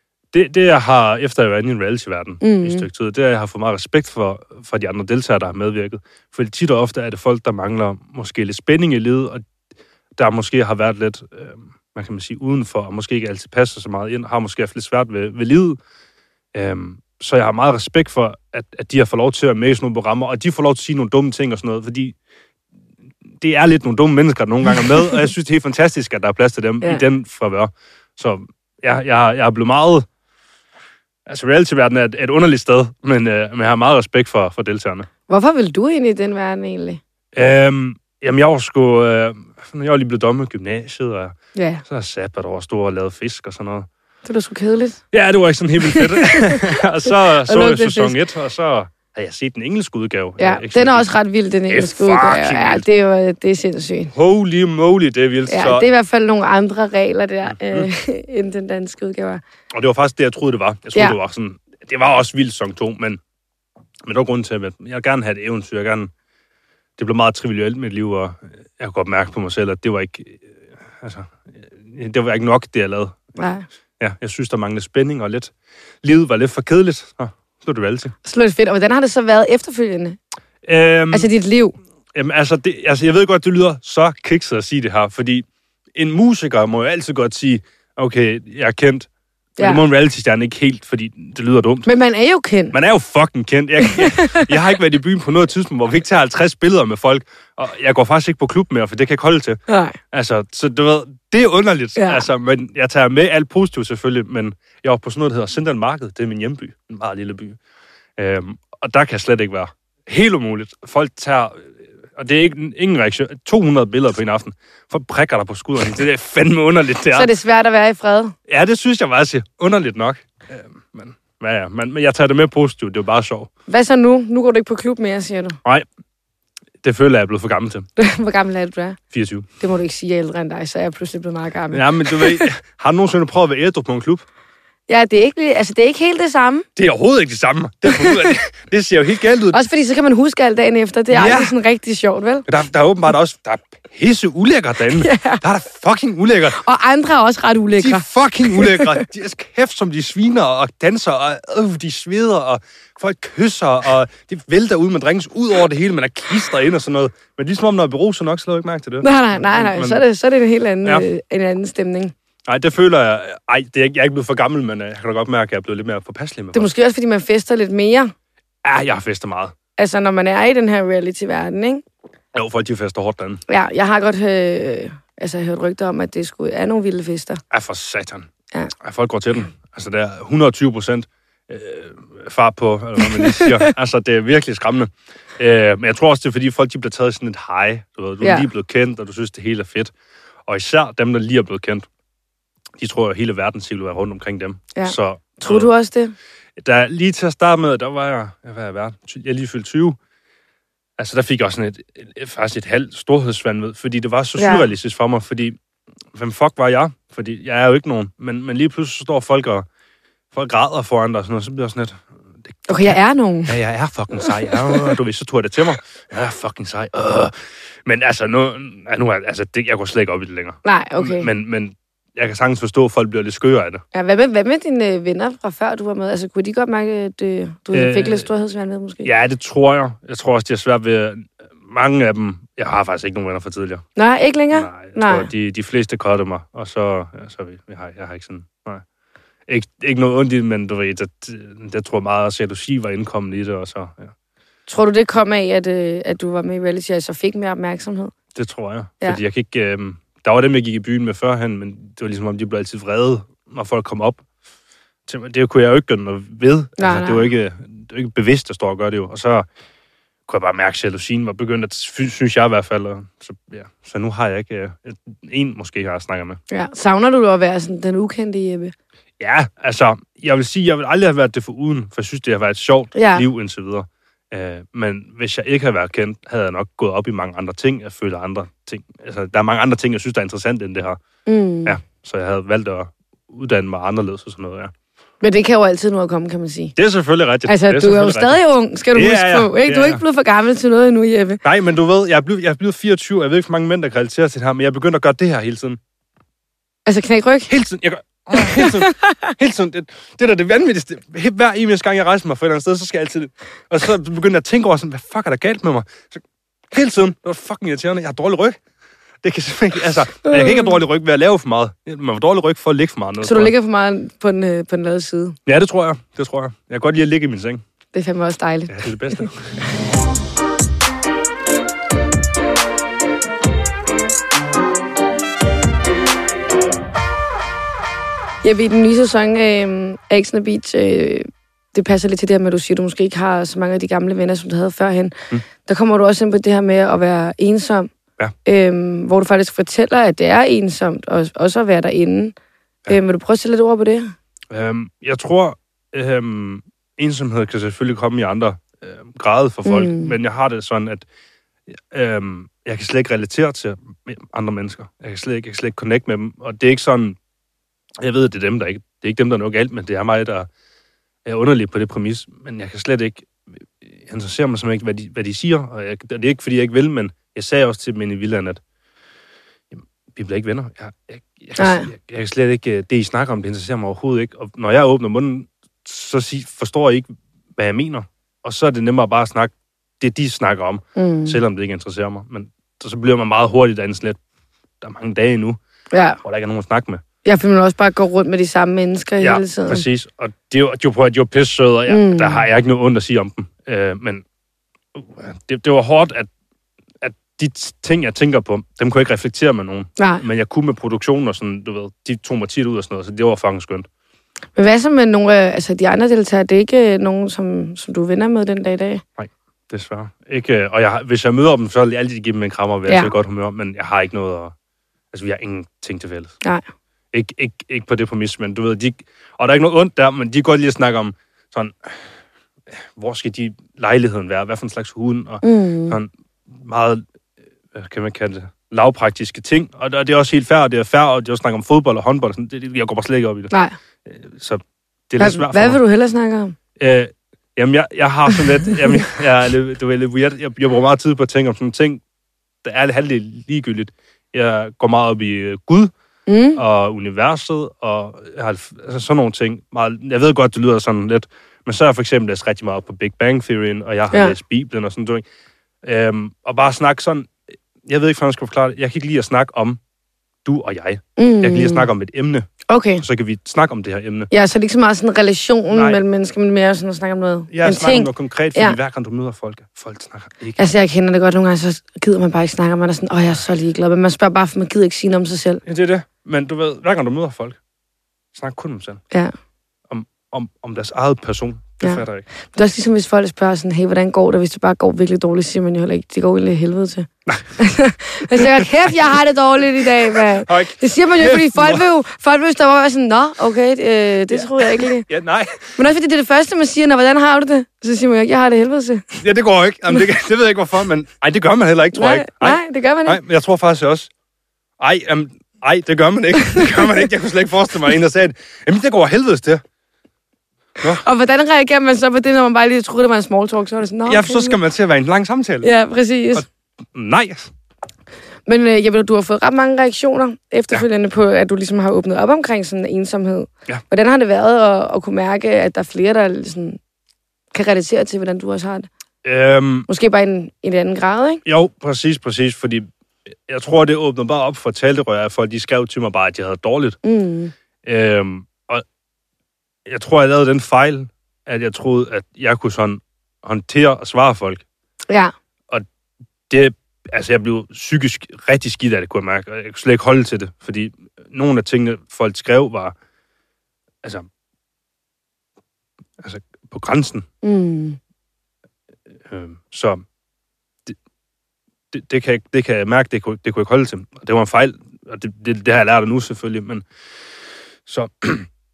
det, det jeg har, efter jeg var inde i en reality-verden mm. Mhm. i et stykke tid, det er, at jeg har fået meget respekt for, for de andre deltagere, der har medvirket. Fordi tit og ofte er det folk, der mangler måske lidt spænding i livet, og der måske har været lidt, øh, man kan man sige, udenfor, og måske ikke altid passer så meget ind, har måske haft lidt svært ved, ved livet. Øh, så jeg har meget respekt for, at, at de har fået lov til at med sådan nogle programmer, og de får lov til at sige nogle dumme ting og sådan noget, fordi det er lidt nogle dumme mennesker, der nogle gange er med, og jeg synes, det er helt fantastisk, at der er plads til dem Ja. ja. i den favør. Så jeg, jeg, har- jeg er blevet meget... Altså, reality-verdenen er et, et underligt sted, men, øh, men jeg har meget respekt for, for deltagerne. Hvorfor vil du ind i den verden egentlig? Øhm, jamen, jeg var sgu... Øh, jeg var lige blevet dommer i gymnasiet, og Ja, så har jeg sat, at der var stor og lavet fisk og sådan noget. det er da sgu kedeligt. Ja, det var ikke sådan helt vildt fedt. og så så lugtede jeg sæson fisk. 1, og så havde jeg set den engelske udgave. Ja, af X den er Factor. også ret vild, den engelske fucking udgave. Ja, vildt. det er jo øh, det er sindssygt. Holy moly, det er vildt. Ja, så, Mm-hmm. det er i hvert fald nogle andre regler der, øh, end den danske udgave. er. Og det var faktisk det, jeg troede, det var. Jeg Ja. troede, ja. det var sådan... Det var også vildt sæson 2, men, men der var grunden til, at jeg vil gerne have et eventyr. Jeg vil gerne, det blev meget trivielt mit liv, og jeg kunne godt mærke på mig selv, at det var ikke... øh, Altså, øh, det var ikke nok, det jeg lavede. Ja. Ja, jeg synes, der manglede spænding, og lidt... Livet var lidt for kedeligt, så blev det valgt til. Så det fedt. Og hvordan har det så været efterfølgende? Mm. Øhm, Altså dit liv? Jamen, altså, det, altså, jeg ved godt, det lyder så kikset at sige det her, fordi en musiker må jo altid godt sige, okay, jeg er kendt, men Ja. ja. det må en reality-stjerne ikke helt, fordi det lyder dumt. Men man er jo kendt. Man er jo fucking kendt. Jeg, jeg, jeg har ikke været i byen på noget tidspunkt, hvor vi ikke tager 50 billeder med folk, og jeg går faktisk ikke på klub mere, for det kan jeg ikke holde til. Nej. Altså, så du ved, det er underligt. Ja. Ja. Altså, men jeg tager med alt positivt selvfølgelig, men jeg var på sådan noget, der hedder Sindal Marked. Det er min hjemby. En meget lille by. Øhm, og der kan jeg slet ikke være. Helt umuligt. Folk tager... øh, Og det er ikke, ingen reaktion. 200 billeder på en aften. Folk prikker dig på skulderen. Det er fandme underligt, det er. Så er det svært at være i fred. Ja, det synes jeg var altså underligt nok. Øhm, men, ja, ja, men, men jeg tager det med positivt. Det er jo bare sjovt. Hvad så nu? Nu går du ikke på klub mere, siger du. Nej, det føler jeg, jeg er blevet for gammel til. Hvor gammel er du, du er? 24. Det må du ikke sige, jeg er ældre end dig, så er jeg pludselig blevet meget gammel. Ja, Ja, men du ved, har du nogensinde prøvet at være ædru på en klub? ja det, er ikke, lige- altså, det er ikke helt det samme. det er overhovedet ikke det samme. Derfor ud af det. det ser jo helt galt ud. Også fordi, så kan man huske alt dagen efter. Det er Ja. aldrig sådan rigtig sjovt, vel? Men Der, der er åbenbart også, der er pisse ulækkert derinde. Yeah. Der er da fucking ulækkert. Og andre er også ret De ulækre. er fucking ulækre. De er kæft, som de sviner og danser, og øh, de sveder, og folk kysser, og de vælter ud med drinks ud over det hele, men der klister ind og sådan noget. Men ligesom om, når jeg beruser nok, så lader jeg ikke mærke til det. Nej, nej, nej, nej. Men- Så er det, så er det en helt anden, ja. Ja. øh, en anden stemning. Nej, det føler jeg... Ej, det er ikke, jeg er ikke blevet for gammel, men øh, jeg kan da godt mærke, at jeg er blevet lidt mere forpasselig med Det er folk. måske også, fordi man fester lidt mere. Ja, jeg har festet meget. Altså, når man er i den her reality-verden, ikke? Jo, folk de fester hårdt derinde. Ja, jeg har godt øh, altså, hørt rygter om, at det skulle er nogle vilde fester. Ja, for satan. Ja. Ja. ja folk går til den. Altså, det er 120 procent øh, far på, eller hvad man lige siger. altså, det er virkelig skræmmende. Øh, men jeg tror også, det er, fordi folk de bliver taget i sådan et hej. Du, ved, du Ja. er lige blevet kendt, og du synes, det hele er fedt. Og især dem, der lige er blevet kendt, de tror jo, at hele verden vil være rundt omkring dem. Ja. Så, Tror du også det? Der, lige til at starte med, der var jeg, jeg, var jeg, været, jeg er lige fyldt 20. Altså, der fik jeg også sådan et, et, faktisk et halvt storhedsvandvid, fordi det var så Ja. surrealistisk for mig, fordi hvem fuck var jeg? Fordi jeg er jo ikke nogen. Men, men lige pludselig så står folk og folk græder foran dig, og sådan noget, så bliver jeg sådan lidt, Okay, jeg er nogen. ja, jeg er fucking sej. Ja, øh, du ved, så tog jeg det til mig. Jeg er fucking sej. Øh. Men altså, nu, ja, nu er, altså det, jeg går slet ikke op i det længere. Nej, okay. Men, men jeg kan sagtens forstå, at folk bliver lidt skøre af det. Ja, hvad, med, hvad med dine øh, venner fra før, du var med? Altså, kunne de godt mærke, at øh, du øh, Øh, fik lidt storhedsvandvid, måske? Ja, det tror jeg. Jeg tror også, de har svært ved... Mange af dem... Jeg har faktisk ikke nogen venner fra tidligere. Nej, ikke længere? Nej, jeg Nej. Nej. tror, de, de fleste kottede mig, og så... Ja, så er vi, jeg, har, jeg har ikke sådan... Nej. Ikke, ikke noget ondt i det, men du ved, der, der tror jeg meget, at jalousi var indkommende i det, og så... Ja. Tror du, det kom af, at, øh, at du var med i reality, og så fik mere opmærksomhed? Det tror jeg. Ja. Ja. Fordi jeg kan ikke... Øh, der var dem, jeg gik i byen med førhen, men det var ligesom, om de blev altid vrede, når folk kom op. til mig. Det kunne jeg jo ikke gøre noget ved. Nej, altså, nej. Det, var ikke, det var ikke bevidst, der står og gør det jo. Og så kunne jeg bare mærke, at jalousien var begyndt at, sy- synes jeg i hvert fald. Og så, ja. så nu har jeg ikke øh, en, måske har jeg snakket med. Ja. Savner du at være sådan den ukendte Jeppe? Ja, altså, jeg vil sige, jeg vil aldrig have været det for uden, for jeg synes, det har været et sjovt Ja. ja. liv indtil videre. Øh, men hvis jeg ikke havde været kendt, havde jeg nok gået op i mange andre ting. Jeg føler andre ting. Altså, der er mange andre ting, jeg synes, der er interessant end det her. Mm. Ja, så jeg havde valgt at uddanne mig anderledes og sådan noget, ja. Men det kan jo altid nu at komme, kan man sige. Det er selvfølgelig rigtigt. Altså, det er du er jo selvfølgelig rigtigt. stadig ung, skal du Det er huske jeg. på. Ikke? Det Du er er ikke jeg. blevet for gammel til noget endnu, Jeppe. Nej, men du ved, jeg er blevet, jeg er blevet 24, og jeg ved ikke, hvor mange mænd, der kan relatere til det her, men jeg er begyndt at gøre det her hele tiden. Altså, knæk ryg. Hele tiden, jeg gør... Åh, Hele tiden, hele tiden. Det, det er da det vanvittigste. He- Hver eneste gang, jeg rejser mig fra et eller andet sted, så skal jeg altid... Og så begynder jeg at tænke over sådan, hvad fuck er der galt med mig? Så, hele tiden. Det var fucking irriterende. Jeg har dårlig ryg. Det kan simpelthen ikke, altså, og jeg kan ikke have dårlig ryg ved at lave for meget. Man får dårlig ryg for at ligge for meget. ned, Så du tror jeg. ligger for meget på den, øh, på den lade side. Ja, det tror jeg. Det tror jeg. Jeg kan godt lide at ligge i min seng. Det er fandme også dejligt. Ja, det er det bedste. Jeg ved, i den nye sæson af øh, Action on the Beach, øh, det passer lidt til det her med, at du siger, at du måske ikke har så mange af de gamle venner, som du havde førhen. Mm. Der kommer du også ind på det her med at være ensom. Ja. Øhm, hvor du faktisk fortæller, at det er ensomt, og også at være derinde. Ja. Øhm, vil du prøve at sætte lidt ord på det? Øhm, jeg tror, øhm, ensomhed kan selvfølgelig komme i andre øhm, grader for folk, Mm. mm. men jeg har det sådan, at øhm, jeg kan slet ikke relatere til andre mennesker. Jeg kan slet ikke, jeg kan slet ikke connecte med dem, og det er ikke sådan, jeg ved, at det er dem, der ikke, det er ikke dem, der er noget galt, men det er mig, der er underlig på det præmis, men jeg kan slet ikke, jeg interesserer mig simpelthen ikke, hvad de, hvad de siger, og, jeg, og det er ikke, fordi jeg ikke vil, men jeg sagde også til mine i Villand, at jamen, vi bliver ikke venner. Jeg, jeg, jeg, kan, Nej. jeg, jeg kan slet ikke, øh, det I snakker om, det interesserer mig overhovedet ikke, og når jeg åbner munden, så sig, forstår jeg ikke, hvad jeg mener, og så er det nemmere bare at snakke det, de snakker om, Mm. selvom det ikke interesserer mig, men så, så bliver man meget hurtigt derinde sådan lidt, der er mange dage endnu, Ja, hvor der ikke er nogen at snakke med. jeg finder også bare at gå rundt med de samme mennesker ja, hele tiden. præcis. Og det er jo, de er jo, prøv at de er jo pisse søde, og jeg, Mm. mm. der har jeg ikke noget ondt at sige om dem. Øh, men uh, det, det var hårdt, at, at de t- ting, jeg tænker på, dem kunne jeg ikke reflektere med nogen. Nej. Men jeg kunne med produktion og sådan, du ved, de tog mig tit ud og sådan noget, så det var fucking skønt. Men hvad så med nogle af altså de andre deltagere? Det er ikke øh, nogen, som, som du er venner med den dag i dag? Desværre. Ikke, øh, og jeg, har- hvis jeg møder dem, så vil jeg altid give dem en krammer, og være Ja. ja. i godt humør, men jeg har ikke noget at... Altså, vi har ingenting til fælles. Nej. Ikke, ikke, ikke på det præmis, men du ved, de, og der er ikke noget ondt der, men de kan godt lige at snakke om sådan, øh, hvor skal de lejligheden være, hvad for en slags hund, og Mm. sådan meget, øh, hvad kan man kalde det, lavpraktiske ting, og der- det er også helt fair, og det er fair, og det er også snak om fodbold og håndbold, og sådan, det, det- jeg går bare slet ikke op i det. Nej. Så det er lidt Hvad, svært hvad for vil du hellere snakke om? mig. Øh, jamen, jeg, jeg har sådan lidt, jamen, jeg, jeg er lidt, du er lidt weird. Jeg, jeg bruger meget tid på at tænke om sådan nogle ting, der er lidt halvdelen ligegyldigt. Jeg går meget op i øh, Gud, Mm. og universet, og jeg har, altså sådan nogle ting. Meget, jeg ved godt, det lyder sådan lidt, men så har jeg for eksempel læst rigtig meget op på Big Bang Theory, og jeg har Ja. ja. læst Bibelen og sådan noget. Øhm, og bare snakke sådan, jeg ved ikke, hvordan jeg skal forklare det, jeg kan ikke lide at snakke om du og jeg. Mm. Jeg kan lide at snakke om et emne, Okay. og så kan vi snakke om det her emne. Ja, så det er ikke så meget sådan relationen Nej. mellem mennesker, men mere sådan at snakke om noget. Jeg en snakker om ting. noget konkret, fordi Ja. ja. hver gang du møder folk, folk snakker ikke. Altså, jeg kender det godt nogle gange, så gider man bare ikke snakke om, man er sådan, åh, jeg er så ligeglad, men man spørger bare, for man gider ikke sige noget om sig selv. Ja, det er det. Men du ved, hver gang du møder folk, snak kun om sig selv. Ja. Om, om, om deres eget person. Det Ja. ja. fatter jeg ikke. Det er også ligesom, hvis folk spørger sådan, hey, hvordan går det? Hvis det bare går virkelig dårligt, siger man jo heller ikke, det går egentlig af helvede til. Nej. jeg kæft, jeg har det dårligt i dag, mand. Høj, Det siger man jo ikke, fordi Kæft, mor. folk vil jo, folk vil jo stoppe op og være sådan, nå, okay, øh, det troede jeg ikke lige. ja, nej. Men også fordi det er det første, man siger, når hvordan har du det? Så siger man jo ikke, jeg har det af helvede til. Ja, det går ikke. Jamen, det, det ved jeg ikke, hvorfor, men... Ej, det gør man heller ikke, tror jeg Nej, ikke. Ej, nej, det gør man nej, ikke. men jeg tror faktisk også... Ej, jamen, ej, det gør man ikke. Det gør man ikke. Jeg kunne slet ikke forestille mig, at en der sagde, jamen, det går af helvedes til. Og hvordan reagerer man så på det, når man bare lige troede, det var en small talk? Så var det sådan, nå, Ja, okay. så skal man til at være i en lang samtale. Ja, præcis. Og- Nej. Men øh, jeg ved, du har fået ret mange reaktioner efterfølgende ja. på, at du ligesom har åbnet op omkring sådan ensomhed. Ja. Hvordan har det været at, at kunne mærke, at der er flere, der sådan, kan relatere til, hvordan du også har det? Øhm, Måske bare i en, i en anden grad, ikke? jo, præcis, præcis, fordi jeg tror, det åbnede bare op for talerør, at folk de skrev til mig bare, at jeg havde det dårligt. Mm. Øhm, og jeg tror, jeg lavede den fejl, at jeg troede, at jeg kunne sådan håndtere og svare folk. Ja. det, altså jeg blev psykisk rigtig skidt af det, kunne jeg mærke, og jeg kunne slet ikke holde til det, fordi nogle af tingene, folk skrev, var altså, altså på grænsen. Mm. Øh, så det, det, det, kan jeg, ikke- det kan jeg mærke, det kunne, det kunne jeg ikke holde til. Og det var en fejl, og det, det, det har jeg lært af nu selvfølgelig, men så,